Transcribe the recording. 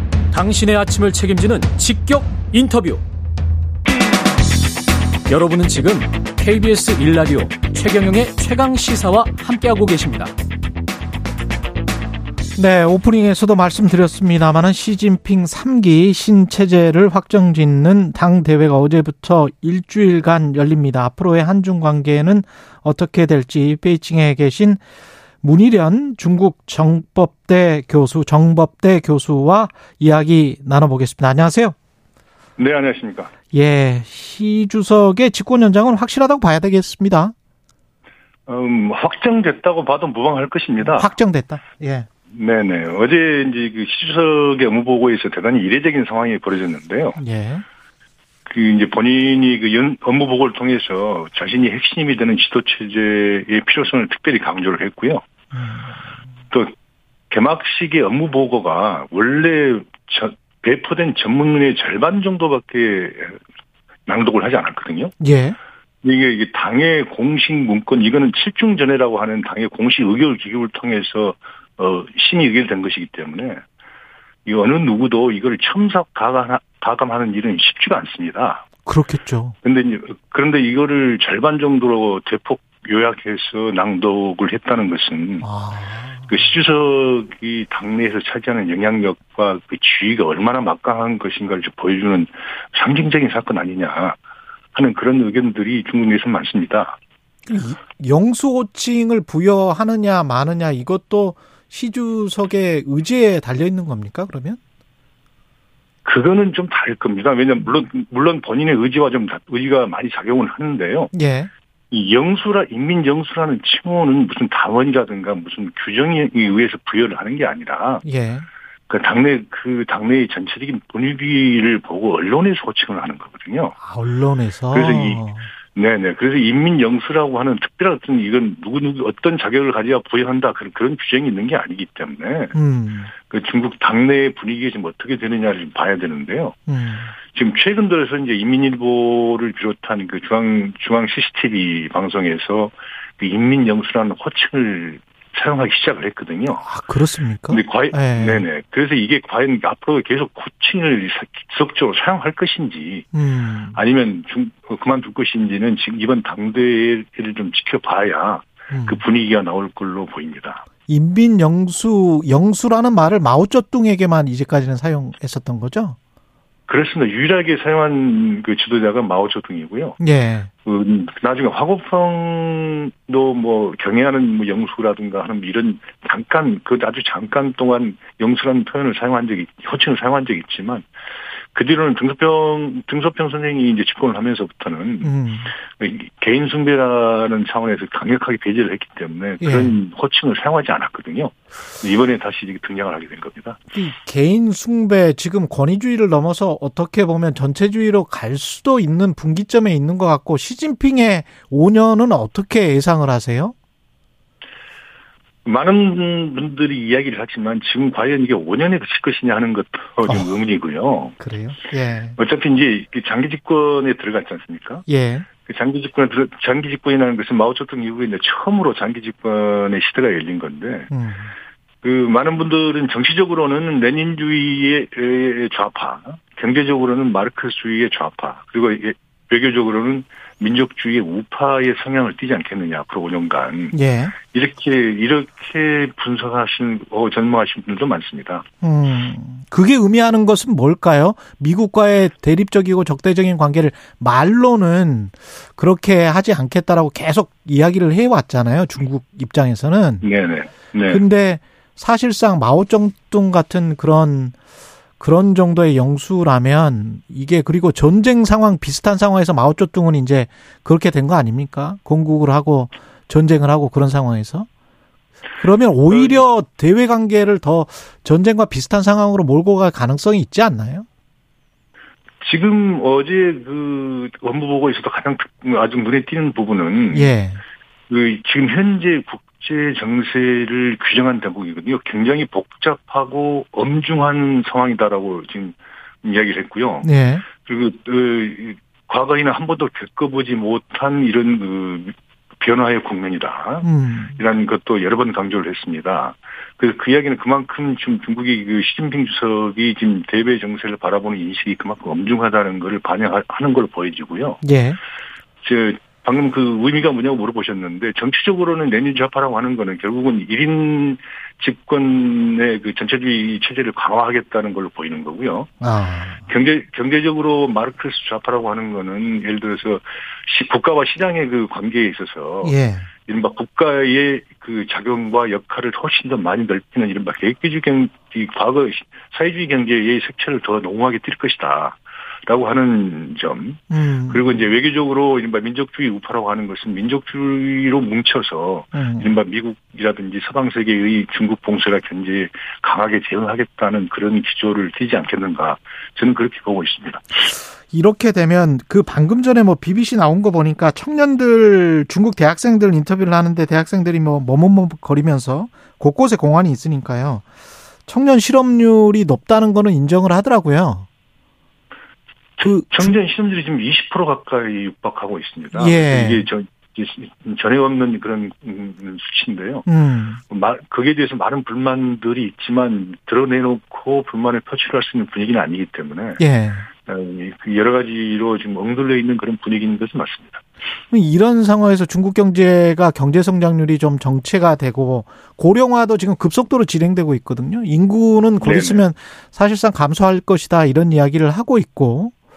당신의 아침을 책임지는 직격 인터뷰. 여러분은 지금 KBS 1라디오 최경영의 최강 시사와 함께하고 계십니다. 네, 오프닝에서도 말씀드렸습니다만은 시진핑 3기 신체제를 확정 짓는 당 대회가 어제부터 일주일간 열립니다. 앞으로의 한중 관계는 어떻게 될지 베이징에 계신 문일현 중국 정법대 교수, 정법대 교수와 이야기 나눠보겠습니다. 안녕하세요. 네, 안녕하십니까. 예, 시 주석의 집권 연장은 확실하다고 봐야 되겠습니다. 음, 확정됐다고 봐도 무방할 것입니다. 확정됐다. 예. 네네. 어제 이제 그 시주석의 업무보고에서 대단히 이례적인 상황이 벌어졌는데요. 예. 그 이제 본인이 그 연, 업무보고를 통해서 자신이 핵심이 되는 지도체제의 필요성을 특별히 강조를 했고요. 또 개막식의 업무보고가 원래 저- 배포된 전문의 절반 정도밖에 낭독을 하지 않았거든요. 예. 이게, 이게 당의 공식 문건 이거는 칠중 전해라고 하는 당의 공식 의결 기구를 통해서 어 심의 의결된 것이기 때문에 이 어느 누구도 이걸 첨삭 가감, 가감하는 일은 쉽지가 않습니다. 그렇겠죠. 근데 이제 그런데 이거를 절반 정도로 대폭 요약해서 낭독을 했다는 것은 아. 그 시주석이 당내에서 차지하는 영향력과 그 지위가 얼마나 막강한 것인가를 좀 보여주는 상징적인 사건 아니냐 하는 그런 의견들이 중국 내에서 많습니다. 이- 영수 호칭을 부여하느냐 마느냐 이것도 시주석의 의지에 달려 있는 겁니까? 그러면? 그거는 좀 다를 겁니다. 왜냐면 물론 물론 본인의 의지와 좀 다- 의지가 많이 작용을 하는데요. 예. 이 영수라 인민 영수라는 칭호는 무슨 당원이라든가 무슨 규정에 의해서 부여를 하는 게 아니라 예. 그 당내 그 당내의 전체적인 분위기를 보고 언론에서 호칭을 하는 거거든요. 아, 언론에서 그래서 이- 네네. 그래서 인민 영수라고 하는 특별한 어떤 이건 누구누구 어떤 자격을 가져야 부여한다 그런 그런 규정이 있는 게 아니기 때문에 음. 그 중국 당내의 분위기가 지금 어떻게 되느냐를 좀 봐야 되는데요. 음. 지금 최근 들어서 이제 인민일보를 비롯한 그 중앙 중앙 CCTV 방송에서 그 인민 영수라는 호칭을 사용하기 시작을 했거든요. 아, 그렇습니까? 근데 과연 예. 네네. 그래서 이게 과연 앞으로 계속 호칭을 지속적으로 사용할 것인지 음. 아니면 중, 어, 그만둘 것인지는 지금 이번 당대회를 좀 지켜봐야 음. 그 분위기가 나올 걸로 보입니다. 인빈 영수 영수라는 말을 마오쩌둥에게만 이제까지는 사용했었던 거죠? 그렇습니다. 유일하게 사용한 그 지도자가 마오쩌둥이고요. 예. 음, 나중에 화고평도 뭐 경애하는 뭐 영수라든가 하는 이런 잠깐 그 아주 잠깐 동안 영수라는 표현을 사용한 적이 호칭을 사용한 적이 있지만 그 뒤로는 등서평 등서평 선생이 이제 집권을 하면서부터는 음. 개인 숭배라는 차원에서 강력하게 배제를 했기 때문에 그런 호칭을 사용하지 않았거든요. 이번에 다시 이게 등장을 하게 된 겁니다. 이 개인 숭배 지금 권위주의를 넘어서 어떻게 보면 전체주의로 갈 수도 있는 분기점에 있는 것 같고 시진핑의 5년은 어떻게 예상을 하세요? 많은 분들이 이야기를 하지만 지금 과연 이게 5년에 그칠 것이냐 하는 것도 좀 의문이고요. 그래요? 예. 어차피 이제 그 장기 집권에 들어갔지 않습니까? 예. 그 장기 집권에 들어, 장기 집권이라는 것은 마오쩌둥 이후에 이제 처음으로 장기 집권의 시대가 열린 건데 음. 그 많은 분들은 정치적으로는 레닌주의의 좌파, 경제적으로는 마르크스주의의 좌파, 그리고 이게 외교적으로는 민족주의의 우파의 성향을 띠지 않겠느냐 앞으로 5년간 예. 이렇게 이렇게 분석하신 어, 전망하신 분들도 많습니다. 음. 그게 의미하는 것은 뭘까요? 미국과의 대립적이고 적대적인 관계를 말로는 그렇게 하지 않겠다라고 계속 이야기를 해왔잖아요. 중국 입장에서는. 네네. 네. 근데 사실상 마오쩌둥 같은 그런 그런 정도의 영수라면 이게 그리고 전쟁 상황 비슷한 상황에서 마오쩌둥은 이제 그렇게 된 거 아닙니까? 건국을 하고 전쟁을 하고 그런 상황에서 그러면 오히려 그러니까. 대외 관계를 더 전쟁과 비슷한 상황으로 몰고 갈 가능성이 있지 않나요? 지금 어제 그 원부 보고에서도 가장 특- 아주 눈에 띄는 부분은 예, 그 지금 현재 국제 정세를 규정한 대목이거든요. 굉장히 복잡하고 엄중한 상황이다라고 지금 이야기를 했고요. 예, 그리고 어, 이 과거에는 한 번도 겪어보지 못한 이런 그 변화의 국면이다. 음. 이라는 것도 여러 번 강조를 했습니다. 그래서 그 이야기는 그만큼 지금 중국이 그 시진핑 주석이 지금 대외 정세를 바라보는 인식이 그만큼 엄중하다는 것을 반영하는 걸로 보여지고요. 예. 저 방금 그 의미가 뭐냐고 물어보셨는데 정치적으로는 내년 좌파라고 하는 거는 결국은 1인 집권의 그 전체주의 체제를 강화하겠다는 걸로 보이는 거고요. 아. 경제 경제적으로 마르크스 좌파라고 하는 거는 예를 들어서 시- 국가와 시장의 그 관계에 있어서 예. 이른바 국가의 그 작용과 역할을 훨씬 더 많이 넓히는 이른바 계획주의 경제, 과거 시- 사회주의 경제의 색채를 더 농후하게 띌 것이다. 라고 하는 점. 음. 그리고 이제 외교적으로 이른바 민족주의 우파라고 하는 것은 민족주의로 뭉쳐서 음. 이른바 미국이라든지 서방 세계의 중국 봉쇄나 견제에 강하게 대응하겠다는 그런 기조를 띄지 않겠는가. 저는 그렇게 보고 있습니다. 이렇게 되면 그 방금 전에 뭐 BBC 나온 거 보니까 청년들 중국 대학생들 인터뷰를 하는데 대학생들이 뭐 머뭇머뭇 거리면서 곳곳에 공안이 있으니까요. 청년 실업률이 높다는 거는 인정을 하더라고요. 그 청년 실업률이 지금 20% 가까이 육박하고 있습니다. 예. 이게 저, 이게 전에 없는 그런 음, 수치인데요. 음. 마- 거기에 대해서 많은 불만들이 있지만 드러내놓고 불만을 표출할 수 있는 분위기는 아니기 때문에 예. 어, 이- 그 여러 가지로 지금 엉들려 있는 그런 분위기인 것은 맞습니다. 이런 상황에서 중국 경제가 경제 성장률이 좀 정체가 되고 고령화도 지금 급속도로 진행되고 있거든요. 인구는 곧 네네. 있으면 사실상 감소할 것이다 이런 이야기를 하고 있고